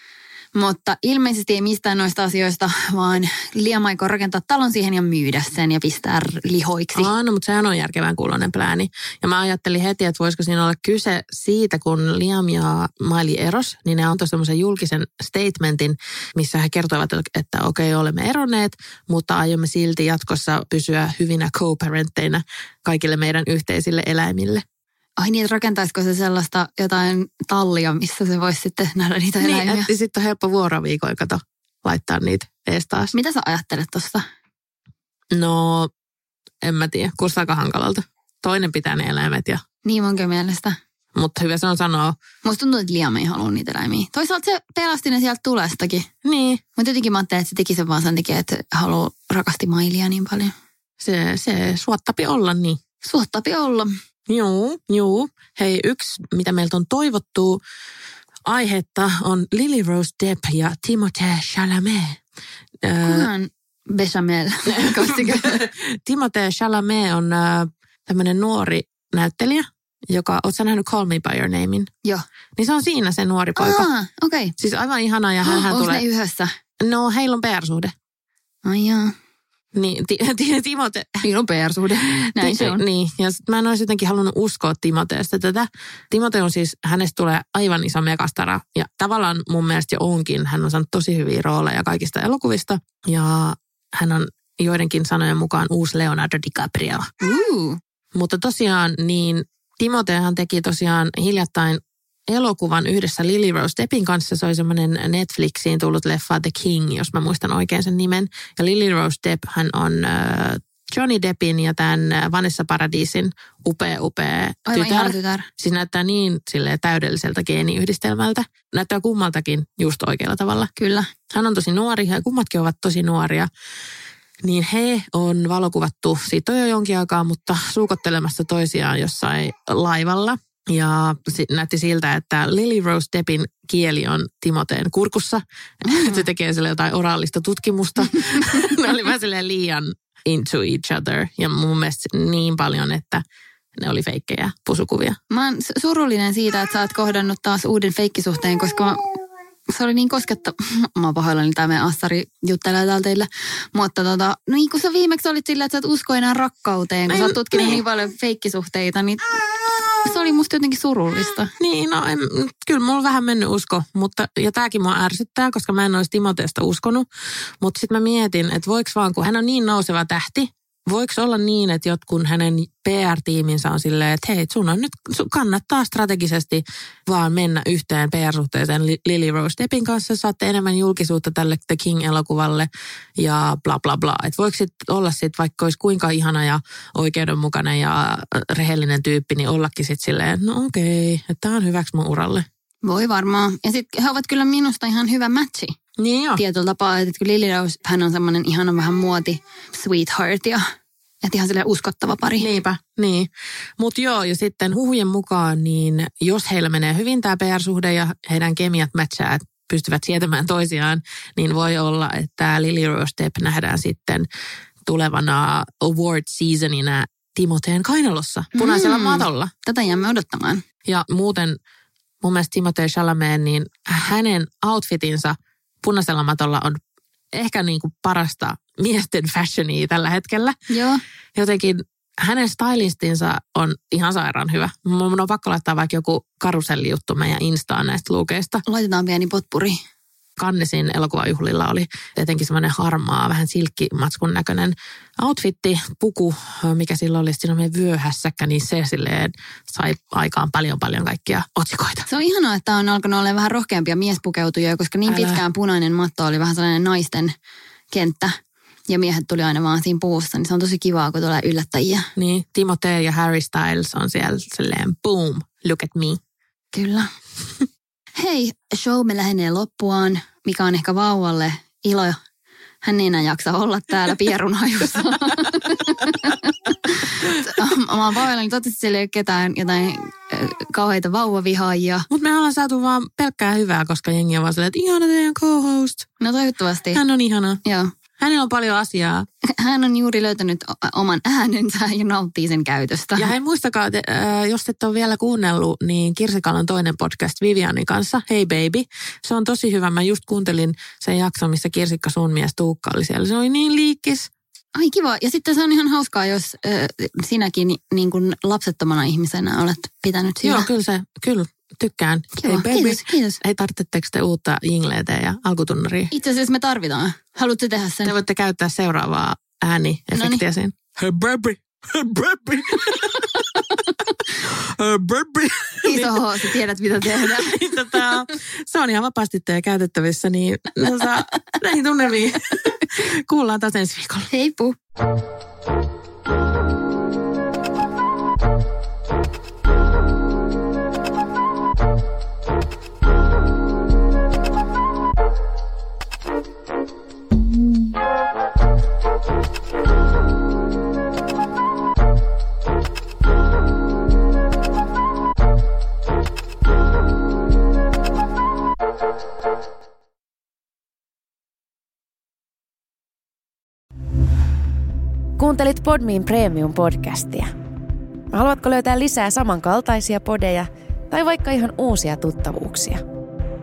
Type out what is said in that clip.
Mutta ilmeisesti ei mistään noista asioista, vaan Liam aikoo rakentaa talon siihen ja myydä sen ja pistää lihoiksi. Aa, no, mutta sehän on järkevän kuulonen plääni. Ja mä ajattelin heti, että voisiko siinä olla kyse siitä, kun Liam ja Miley eros, niin ne antoi semmoisen julkisen statementin, missä he kertoivat, että okei, olemme eronneet, mutta aiomme silti jatkossa pysyä hyvinä co-parentteina kaikille meidän yhteisille eläimille. Ai niin, rakentaisiko se sellaista jotain tallia, missä se voisi sitten nähdä niitä Niin, eläimiä? että sitten on helppo vuoroviikoin kato laittaa niitä ees taas. Mitä sä ajattelet tuosta? No, en mä tiedä, kuulostaa aika hankalalta. Toinen pitää ne eläimet, ja, Niin munkin mielestä. mutta hyvä se on sanoa. Musta tuntuu, että Liam ei halua niitä eläimiä. Toisaalta se pelasti ne sieltä tulestakin. Niin, Mutta jotenkin mä ajattelin, että se teki sen vaan sen takia, että haluaa rakasti Mailia niin paljon. se, se suottapi olla niin. Suottapi olla. Joo, joo. Hei, yksi, mitä meiltä on toivottu aihetta, on Lily Rose Depp ja Timothée Chalamet. Öö, Kunhan bechamel. Timothée Chalamet on äh, tämmöinen nuori näyttelijä, joka, oot sä nähnyt Call Me By Your Namein? Joo. Niin se on siinä se nuori poika. Ah, okei. Siis aivan ihana ja hän, hän Onko tulee... ne yhdessä? No, heillä on PR-suhde. Ai jaa. Niin, ti, ti, Timote... Niillä on PR-suhde. Näin se on. Niin, ja sit mä en olisi jotenkin halunnut uskoa Timoteesta tätä. Timote on siis, hänestä tulee aivan iso megastara. Ja tavallaan mun mielestä jo onkin. Hän on saanut tosi hyviä rooleja kaikista elokuvista. Ja hän on joidenkin sanojen mukaan uusi Leonardo DiCaprio. Uh, Mutta tosiaan niin Timotehan teki tosiaan hiljattain elokuvan yhdessä Lily Rose Deppin kanssa. Se oli semmoinen Netflixiin tullut leffa The King, jos mä muistan oikein sen nimen. Ja Lily Rose Depp, hän on Johnny Deppin ja tämän Vanessa Paradisin upea, upea aivan tytär. tytär. Siis näyttää niin silleen, täydelliseltä geeniyhdistelmältä. Näyttää kummaltakin just oikealla tavalla. Kyllä. Hän on tosi nuori ja kummatkin ovat tosi nuoria. Niin he on valokuvattu, siitä on jo jonkin aikaa, mutta suukottelemassa toisiaan jossain laivalla. Ja näytti siltä, että Lily Rose Deppin kieli on Timoteen kurkussa. Mm. Se tekee sille jotain oraalista tutkimusta. ne oli vähän liian into each other. Ja mun mielestä niin paljon, että ne oli feikkejä pusukuvia. Mä oon surullinen siitä, että sä oot kohdannut taas uuden feikkisuhteen, koska mä, se oli niin kosketta. Mä oon pahoillani, tämä meidän Assari juttelee täällä teille. Mutta tota, no niin kuin sä viimeksi olit sillä, että sä et usko enää rakkauteen, kun sä oot Niin, tutkinut niin. niin paljon feikkisuhteita, niin se oli musta jotenkin surullista. Niin, no en, kyllä mulla on vähän mennyt usko, mutta ja tämäkin mua ärsyttää, koska mä en olisi Timoteesta uskonut. Mutta sitten mä mietin, että voiko vaan, kun hän on niin nouseva tähti, voiko olla niin, että jotkun hänen PR-tiiminsä on silleen, että hei, sun on nyt, sun kannattaa strategisesti vaan mennä yhteen PR-suhteeseen Lily Rose Deppin kanssa, saatte enemmän julkisuutta tälle The King-elokuvalle ja bla bla bla. Että voiko sit olla sit, vaikka olisi kuinka ihana ja oikeudenmukainen ja rehellinen tyyppi, niin ollakin sitten silleen, no okei, että tämä on hyväksi mun uralle. Voi varmaan. Ja sitten he ovat kyllä minusta ihan hyvä matchi. Niin joo. Tietyllä tapaa, että kun Lily Rose, hän on semmoinen ihana vähän muoti sweetheart ja että ihan silleen uskottava pari. Niinpä, niin. Mutta joo, ja sitten huhujen mukaan, niin jos heillä menee hyvin tämä PR-suhde ja heidän kemiat matchaa, että pystyvät sietämään toisiaan, niin voi olla, että Lily Rose Depp nähdään sitten tulevana award seasonina Timoteen kainalossa, punaisella mm. matolla. Tätä jäämme odottamaan. Ja muuten mun mielestä Timothée Chalamet, niin hänen outfitinsa punaisella matolla on ehkä niin kuin parasta miesten fashionia tällä hetkellä. Joo. Jotenkin hänen stylistinsa on ihan sairaan hyvä. Mun on pakko laittaa vaikka joku karusellijuttu meidän Instaan näistä luukeista. Laitetaan pieni potpuri. Kannesin elokuvajuhlilla oli jotenkin semmoinen harmaa, vähän silkkimatskun näköinen outfitti, puku, mikä silloin oli, siinä on vyöhässäkkä, niin se silleen sai aikaan paljon paljon kaikkia otsikoita. Se on ihanaa, että on alkanut olla vähän rohkeampia miespukeutuja, koska niin Älä. pitkään punainen matto oli vähän sellainen naisten kenttä ja miehet tuli aina vaan siinä puussa, niin se on tosi kivaa, kun tulee yllättäjiä. Niin, Timothée ja Harry Styles on siellä silleen boom, look at me. Kyllä. Hei, me lähenee loppuaan, mikä on ehkä vauvalle ilo. Hän ei enää jaksa olla täällä pierun hajussa. Mä oon niin toivottavasti siellä ei ole ketään jotain kauheita vauvavihaajia. Mutta me ollaan saatu vaan pelkkää hyvää, koska jengi on vaan silleen, että ihana teidän co-host. No toivottavasti. Hän on ihana. Joo. Hänellä on paljon asiaa. Hän on juuri löytänyt oman äänensä ja nauttii sen käytöstä. Ja hei muistakaa, te, äh, jos et ole vielä kuunnellut, niin Kirsikan on toinen podcast Vivianin kanssa, Hey Baby. Se on tosi hyvä. Mä just kuuntelin sen jakson, missä Kirsikka sun mies Tuukka oli siellä. Se oli niin liikkis. Ai kiva. Ja sitten se on ihan hauskaa, jos äh, sinäkin niin kuin lapsettomana ihmisenä olet pitänyt sitä. Joo, kyllä se, kyllä tykkään. Kiva, hey, kiitos, kiitos. Ei tarvitsetteko te uutta jingleitä ja alkutunnaria? Itse asiassa me tarvitaan. Haluatte tehdä sen? Te voitte käyttää seuraavaa ääniefektiä siinä. Hey baby, hey baby. Iso H, sä tiedät mitä tehdään. Niin, tota, se on ihan vapaasti teidän käytettävissä, niin saa näihin tunnelmiin. Kuullaan taas ensi viikolla. Heippu. Kuuntelit Podmin Premium-podcastia. Haluatko löytää lisää samankaltaisia podeja tai vaikka ihan uusia tuttavuuksia?